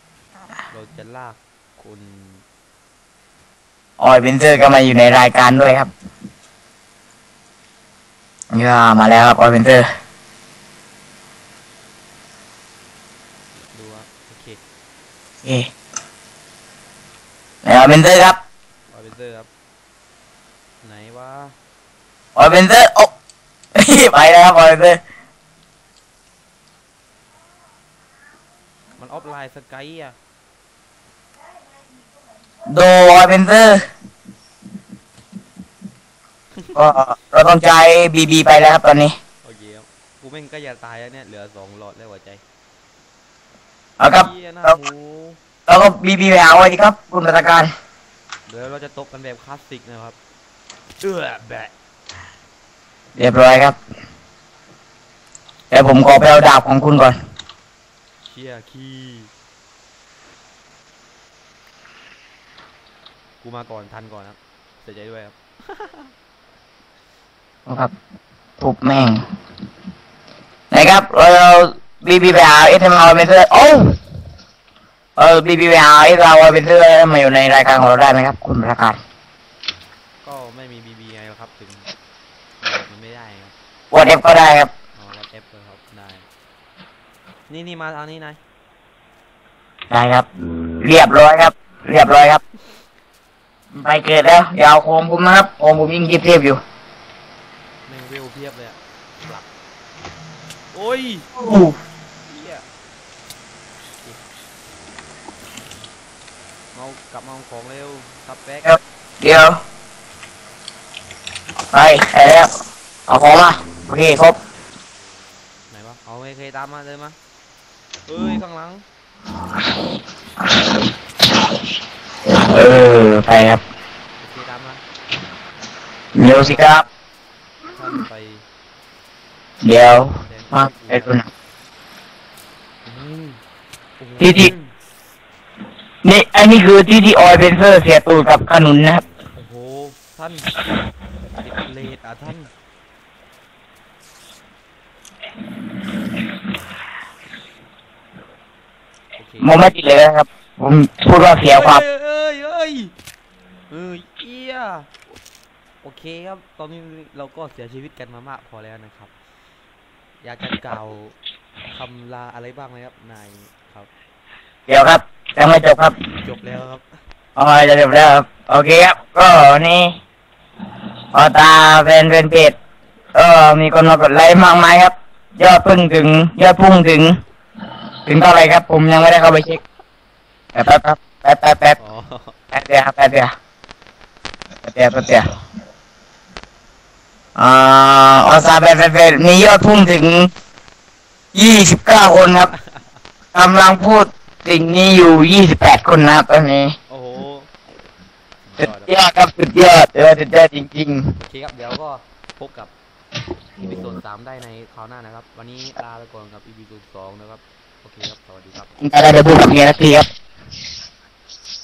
เราจะลากคุณออยเวนเซอร์ก็มาอยู่ในรายการด้วยครับ ย่ามาแล้วครับออยเวนเซอร์ดูว่าโอเคเอ๊ะไหนออยเวนเซอร์ครับออเบเซอร์ครับ ไหนวะออยเวนเซอร์โอ้ไปแล้วครับออยเวนเซอร์มันออฟไลน์สกายอะโดออยเวนเซอร์ ก็เราต้องใช้บีบีไปแล้วครับตอนนี้โอเคครับกูแม่งก็อย่าตายแล้วเนี่ยเหลือสองหลอดแล้วหัวใจเอาครับเหี้ยหน้าเราหมูเราก็บีบีไปหาไว้ดีครับคุณรัตการเดี๋ยวเราจะตบกันแบบคลาสสิกนะครับเอื้อแบะเรียบร้อยครับเดี๋ยวผมขอไปเอาดาบของคุณก่อน เชี่ยขี้กูมาก่อนทันก่อนครับเสียใจด้วยครับ ครับทุบแม่งไหนครับ เราบีบีไปหาเอสเอ็มอาร์เป็นเสื้อโอ้เออบีบีไปหาเอสเอ็มอาร์เป็นเสื้อมาอยู่ในรายการของเราได้ไหมครับ คุณประการก็ไม่มีบีบีไงครับ ถึงมันไม่ได้ครับวอทเอฟก็ได้ครับอ๋อวัดเอฟเลยครับได้นี่นี่มาทางนี้นายได้ครับ เรียบร้อยครับ เรียบร้อยครับ ไปเกิดแล้วอยาวโคมผมนะครับโคมผมยิงยิบเทียบอยู่ แม่งเวลเพียบเลยอะหลับโอ้ยเฮียเมากลับมาเอาของเร็วครับแบ็คครับเดี๋ยว ไปไปแล้วเอาของมาโอเคครบไหนวะเอาไม่เคยตามมาเลยมาเอ้ยข้างหลังเออไปครับ โอเคตามมาเร็วสิครับ ท่านไปเดี๋ยวแดนมาไปดูหนะอืมโอ้โหที่ที่นี่อันนี้คือที่ที่ออยเป็นเซอร์เสียตูดกับขนุนนะครับ โอ้โห ท่านติดเลดอะท่านโอเคผมไม่ติดเลยนะครับ ผมพูดว่าเสียความ เอ้ยเอ้ยเอ้ยเอี้ย โอเคครับตอนนี้เราก็เสียชีวิตกันมามากพอแล้วนะครับ อยากจะกล่าวคำลาอะไรบ้างไหมครับนายครับ เดี๋ยวครับยังไม่จบครับจบแล้วครับอ๋อจะจบแล้วครับโอเคครับ ก็นี่พอตาเป็นเป็นเพจก็มีคนมากดไลค์มากมายครับ ยอดพึ่งถึง ยอดพุ่งถึง ถึงเท่าไหร่ครับ ผมยังไม่ได้เข้าไปเช็คแป๊บแป๊บแป๊บแป๊บแป๊บอ๋อแป๊บเดียวครับแป๊บเดียวแป๊บเดียวแป๊บเดียว อ่าออซาเป็นเป็นเป็นมียอดพุ่งถึงยี่สิบเก้าคนครับกำลังพูดสิ่งนี้อยู่ยี่สิบแปดคนนะครับตอนนี้โอ้โหสุดยอดครับสุดยอดเออสุดยอดจริง โอเคครับ เดี๋ยวก็พบกับอีพีโซดสามได้ในคราวหน้านะครับ วันนี้ลาไปก่อนกับอีพีโซดสองนะครับ โอเคครับ สวัสดีครับ ๆแต่เราจะพูดแบบนี้นะทีครับ